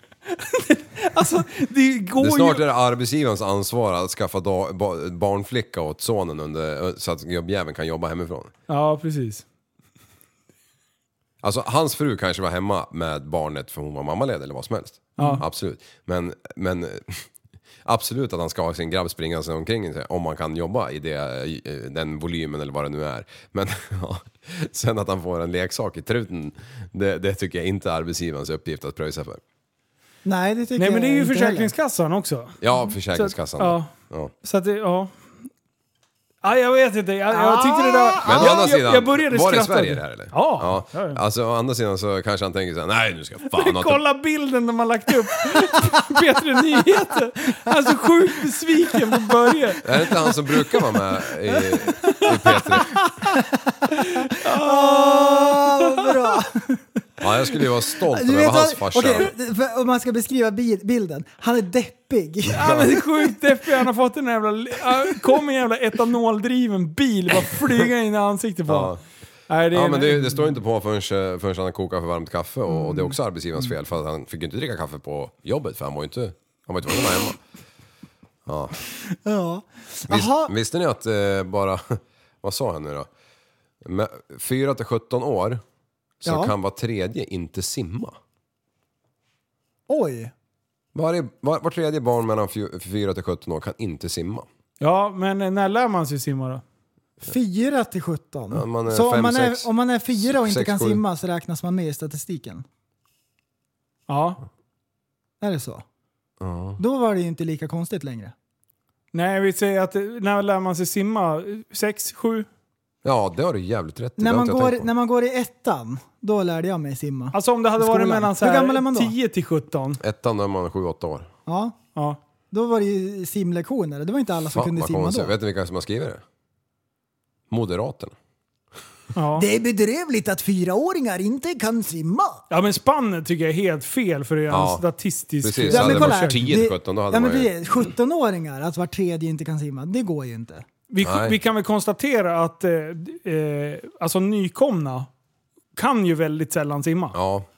alltså, det går Det snart ju... är det arbetsgivarens ansvar att skaffa da, ba, barnflicka åt sonen under, så att gubbjäveln kan jobba hemifrån. Ja, precis. Alltså hans fru kanske var hemma med barnet för hon var mammaledig eller vad som helst. Absolut. Mm. Men, men absolut att han ska ha sin grabb springande omkring sig om man kan jobba i det, eh, den volymen eller vad det nu är. Men ja, sen att han får en leksak i truten, det, det tycker jag inte är arbetsgivarens uppgift att pröjsa för. Nej, det tycker Nej men det är ju jag inte Försäkringskassan också. Ja, Försäkringskassan. Mm. Så- ja. Ja. Så att det, ja. Ja, jag vet inte. Jag, jag tyckte det där... Men å jag, andra jag- sidan, jag började var det skratta. Sverige det här eller? Ja. ja. Alltså å andra sidan så kanske han tänker så här, nej nu ska jag fan ha Kolla bilden de har lagt upp. Bättre nyheter. Han är så sjukt besviken på Börje. Är det inte han som brukar vara med i, i P3? Åh, bra. Ja, jag skulle ju vara stolt om Du jag vet var hans vad, farsa. okej, för- om man ska beskriva bi- bilden, han är deppig. Han är sjukt deppig. Han har fått en jävla... Kom en jävla etanoldriven bil bara flyga in i ansiktet på honom. Ja. Nej, det är Ja, men det, det står inte på förrän, eh, förrän han kokar för varmt kaffe och, och det är Mm. också arbetsgivarens fel för att han fick ju inte dricka kaffe på jobbet för han var ju inte, han var ju tvungen att vara hemma. Ja. Vis, Jaha, visste ni att eh, bara, vad sa han nu då? Med 4 till 17 år så Ja. kan var tredje inte simma. oj. Varje, var, var tredje barn mellan 4 till 17 år kan inte simma. Ja, men när lär man sig simma då? 4 till 17. Ja, man är så fem, om man, sex, är, om man är 4 och inte sex, kan sju. simma så räknas man med i statistiken? Ja. Är det så? Då var det ju inte lika konstigt längre. Nej, vi säger att eh, när lär man sig simma? Sex, sju? Ja, det har du jävligt rätt i. Det När har man, inte jag tänkt går, på. när man går i ettan, då lärde jag mig simma. Alltså om det hade I varit skolan. mellan så Hur gammal är man här, då? 10 till 17. Ettan då är man 7-8 år. Ja, Ja. då var det ju simlektioner. Det var inte alla som kunde vad simma konstigt. då. Vet ni vilka som har skrivit det? Moderaterna. Ja. Det är bedrövligt att fyraåringar inte kan simma. ja, men spannet tycker jag är helt fel för att göra Ja, en statistisk... precis. Ja, hade det kolla varit här. 10 till 17, då hade ja, men man ju- precis. 17-åringar, att var tredje inte kan simma, det går ju inte. Vi, Nej. vi kan väl konstatera att eh, eh, alltså nykomna kan ju väldigt sällan simma. Ja,